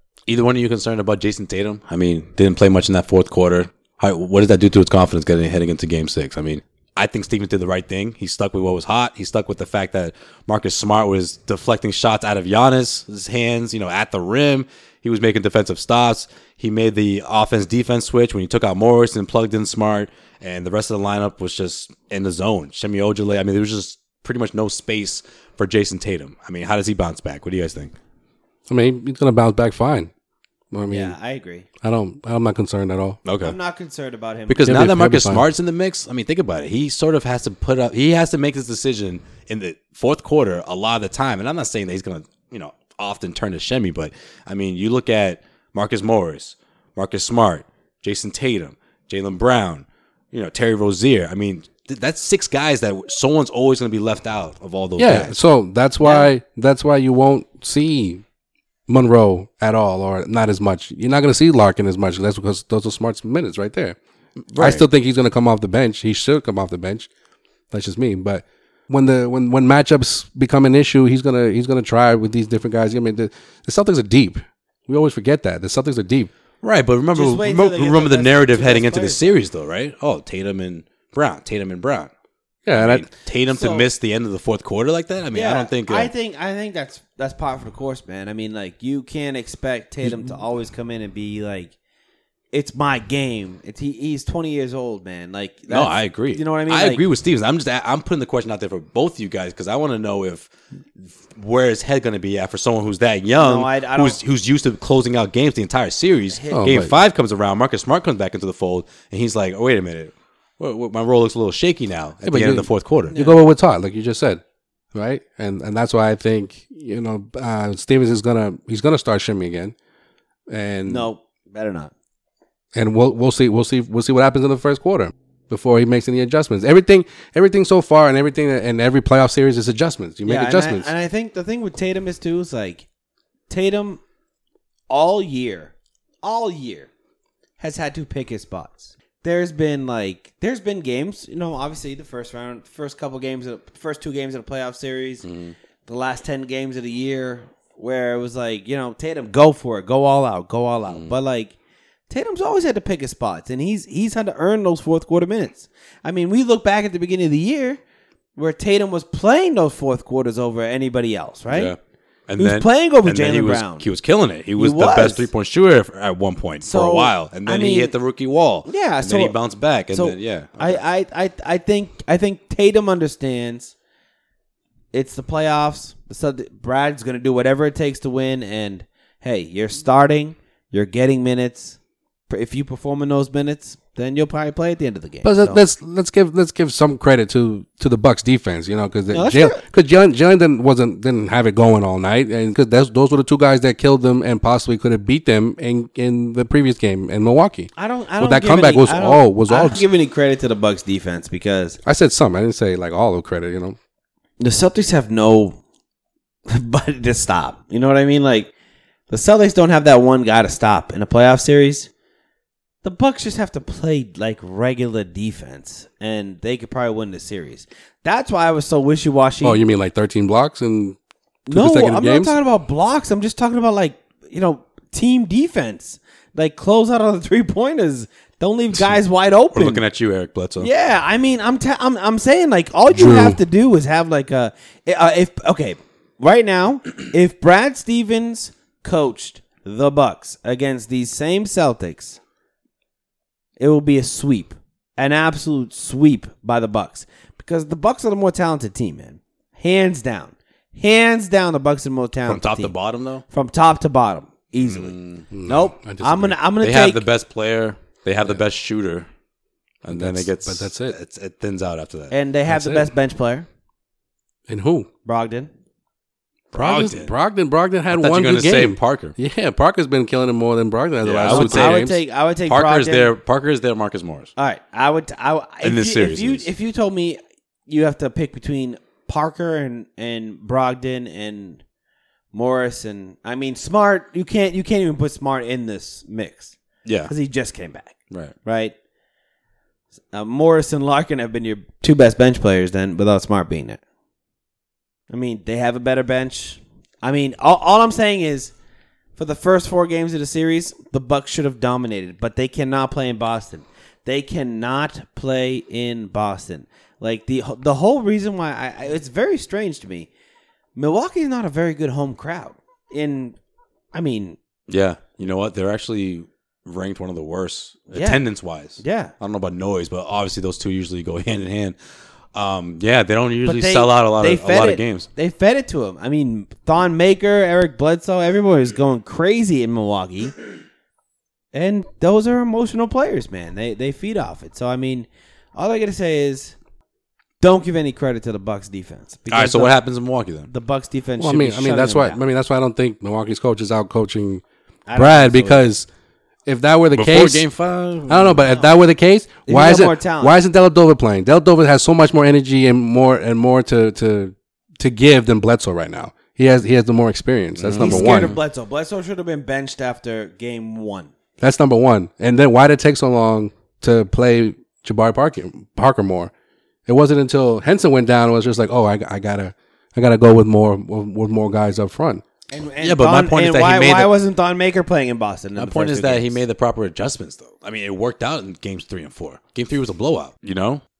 Either one of you concerned about Jason Tatum? I mean, didn't play much in that fourth quarter. How, what does that do to his confidence getting heading into Game Six? I mean, I think Stevens did the right thing. He stuck with what was hot. He stuck with the fact that Marcus Smart was deflecting shots out of Giannis's hands, you know, at the rim. He was making defensive stops. He made the offense defense switch when he took out Morris and plugged in Smart, and the rest of the lineup was just in the zone. Shemi Ojale. I mean, there was just pretty much no space for Jason Tatum. I mean, how does he bounce back? What do you guys think? I mean, he's gonna bounce back fine. I mean, Yeah, I agree. I don't. I'm not concerned at all. Okay. I'm not concerned about him Because He'll now be- that he'll be Marcus fine. Smart's in the mix, I mean, think about it. He sort of has to put up. He has to make his decision in the fourth quarter a lot of the time. And I'm not saying that he's going to, you know, often turn to Shemi, but I mean, you look at Marcus Morris, Marcus Smart, Jason Tatum, Jalen Brown, you know, Terry Rozier. I mean, th- that's six guys that someone's always going to be left out of all those yeah. guys. So that's why that's why you won't see Monroe at all, or not as much. You're not gonna see Larkin as much. That's because those are smart minutes right there. I Right. still think he's gonna come off the bench. He should come off the bench. That's just me. But when the when when matchups become an issue, he's gonna he's gonna try with these different guys. I mean, the, the Celtics are deep. We always forget that the Celtics are deep. Right, but remember, Just wait till remember, they get their remember the best- narrative two heading best into the players. series, though, right? Oh, Tatum and Brown, Tatum and Brown. Yeah, I and mean, Tatum So- to miss the end of the fourth quarter like that. I mean, I don't think. Uh, I think I think that's that's part of the course, man. I mean, like you can't expect Tatum to Mm-hmm. always come in and be like, "It's my game." It's he, he's twenty years old, man. Like, no, that's- I agree. You know what I mean? I Like, agree with Stevens. I'm just I'm putting the question out there for both of you guys because I want to know if where is head going to be at for someone who's that young, No, I- I who's don't- who's used to closing out games the entire series. Hit- Oh, Game but- five comes around, Marcus Smart comes back into the fold, and he's like, oh, "Wait a minute, Wha- wha- my role looks a little shaky now." At Yeah, the but end you- of the fourth quarter, You go with what's hot, like you just said, right? And and that's why I think you know uh, Stevens is gonna he's gonna start Shimmy again, and no, better not. and we'll we'll see we'll see we'll see what happens in the first quarter before he makes any adjustments. Everything everything so far and everything and every playoff series is adjustments. You make Yeah, and I- adjustments. And I, think the thing with Tatum is too is like Tatum all year, all year has had to pick his spots. There's been like there's been games, you know, obviously the first round, first couple games of the first two games of the playoff series, the last 10 games of the year where it was like, you know, Tatum go for it, go all out, go all out. But like Tatum's always had to pick his spots and he's he's had to earn those fourth quarter minutes. I mean, we look back at the beginning of the year where Tatum was playing those fourth quarters over anybody else, right? Yeah. he was playing over and then he Jalen was- Brown. He was killing it. He was, the was. best three point shooter f- at one point for So, a while, and I then he mean- hit the rookie wall. Yeah, and so then he bounced back, and so then yeah, I, I I I think I think Tatum understands it's the playoffs. The Celt- Brad's going to do whatever it takes to win. And hey, you're starting. You're getting minutes. If you perform in those minutes, then you'll probably play at the end of the game. but So- let- let's let's give let's give some credit to to the Bucks defense, you know, because No, that's Jalen Jalen didn't wasn't didn't have it going all night, and because those were the two guys that killed them and possibly could have beat them in in the previous game in Milwaukee. I don't. I But don't that give comeback any- was I don't- all was I all. don't give any credit to the Bucks defense because I said some. I didn't say like all of credit, you know. the Celtics have no buddy to stop. You know what I mean? Like the Celtics don't have that one guy to stop in a playoff series. The Bucks just have to play like regular defense, and they could probably win the series. That's why I was so wishy washy. Oh, you mean like 13 blocks and two no? consecutive I'm games? not talking about blocks. I'm just talking about like you know team defense, like close out on the three pointers. Don't leave guys wide open. we're looking at you, Eric Bledsoe. Yeah, I mean, I'm ta- I'm I'm saying like all you Drew. have to do is have like a uh, if okay right now if Brad Stevens coached the Bucks against these same Celtics, it will be a sweep, an absolute sweep by the Bucks because the Bucks are the more talented team, man, hands down, hands down. The Bucks are the more from talented top to team. bottom though. from top to bottom easily. nope, I I'm gonna I'm gonna They have take the best player. They have the best shooter, and then That's- it gets. but that's it. It's, it thins out after that. and they have That's the it. best bench player, And who? Brogdon. Brogdon. Brogdon. Brogdon I had thought you one were good gonna say game. Parker. Yeah, Parker's been killing him more than Brogdon has the Yeah, last I two would say- games. I would take. I would take. Parker's Brogdon. there. Parker's there. Marcus Morris. All right, I would. I, In if this you, series, if you at least. if you told me you have to pick between Parker and and Brogdon and Morris and I mean Smart. You can't you can't even put Smart in this mix. Yeah. because he just came back. Right. Right. Uh, Morris and Larkin have been your two best bench players then, without Smart being there. I mean, they have a better bench. I mean, all, all I'm saying is, for the first four games of the series, the Bucks should have dominated, but they cannot play in Boston. They cannot play in Boston. Like the the whole reason why I, I it's very strange to me. Milwaukee's not a very good home crowd. In, I mean, Yeah, you know what? They're actually ranked one of the worst Yeah. attendance wise. Yeah. I don't know about noise, but obviously those two usually go hand in hand. Um, yeah, they don't but usually they- sell out a lot they of a fed lot it- of games. They fed it to him. I mean, Thon Maker, Eric Bledsoe, everybody was going crazy in Milwaukee. And those are emotional players, man. They they feed off it. So I mean, all I gotta say is, don't give any credit to the Bucks defense. All right, so the- what happens in Milwaukee then? The Bucks defense. Well, I should be mean, I mean shutting that's them why. down. I mean that's why I don't think Milwaukee's coach is out coaching I don't Brad think so because if that were the Before case, game five? I don't know. But if that were the case, They why have is it? more talent. Why isn't Deladova playing? Deladova has so much more energy and more and more to to to give than Bledsoe right now. He has he has the more experience. That's He's number scared one. Of Bledsoe. Bledsoe should have been benched after game one. That's number one. And then why did it take so long to play Jabari Parker, Parker more? It wasn't until Henson went down it was just like, oh, I, I gotta, I gotta go with more with, with more guys up front. And, and Yeah, but my Thon- point is and that he why, made why the- wasn't Thon Maker playing in Boston? My point is that he made the proper adjustments though. I mean, it worked out in games three and four. Game three was a blowout. You know.